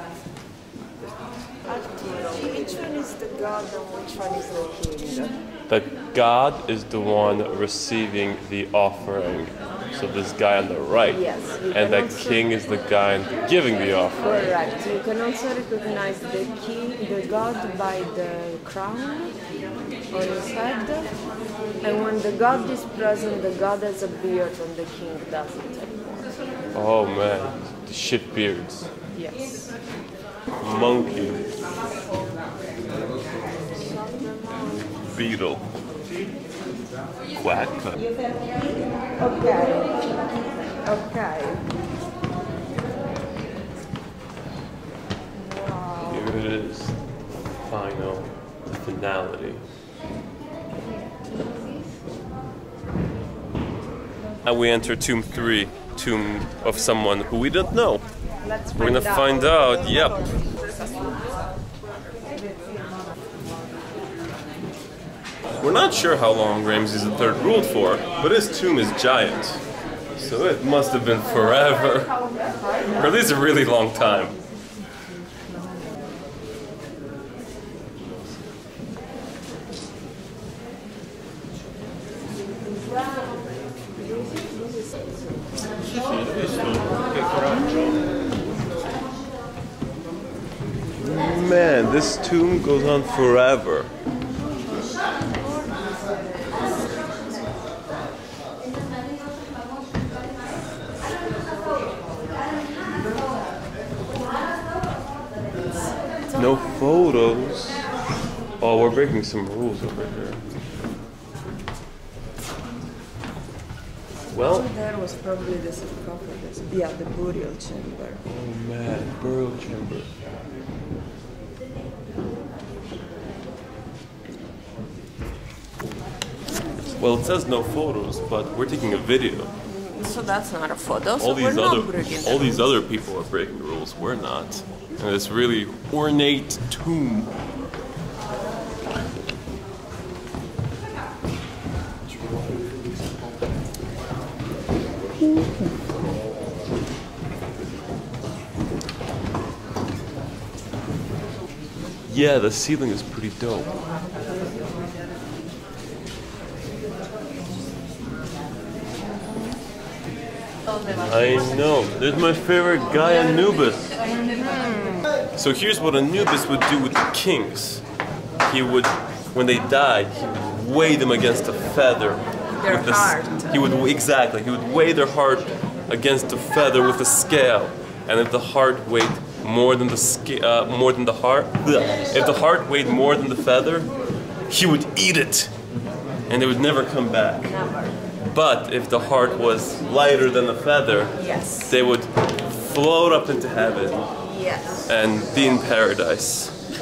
Which the god and which one is the? The god is the one receiving the offering. So this guy on the right. Yes, And that king is the guy giving the offering. Correct. You can also recognize the king, the god by the crown on his head. And when the god is present, the god has a beard and the king doesn't anymore. Oh man, the shit beards. Yes. Monkey. Beetle. Quack. Okay. Okay. Here it is. Final. The finality. And we enter tomb three, tomb of someone who we don't know. Let's We're gonna find out. Yep. We're not sure how long Ramses III ruled for, but his tomb is giant. So it must have been forever. or at least a really long time. Man, this tomb goes on forever. No photos. Oh, we're breaking some rules over here. Well, There was probably the sarcophagus. Yeah, the burial chamber. oh man, burial chamber. Well, it says no photos, but we're taking a video. So that's not a photo. So all we're these not other breaking all the these other people are breaking the rules. We're not. And this really ornate tomb. Yeah, the ceiling is pretty dope. I know. There's my favorite guy, Anubis. So here's what Anubis would do with the kings. He would, when they died, he would weigh them against a feather. Their with the heart. He would exactly. He would weigh their heart against a feather with a scale, and if the heart weighed more than the uh, more than the heart, if the heart weighed more than the feather, he would eat it, and it would never come back. Never. But if the heart was lighter than the feather, Yes. they would float up into heaven Yes. and be in paradise.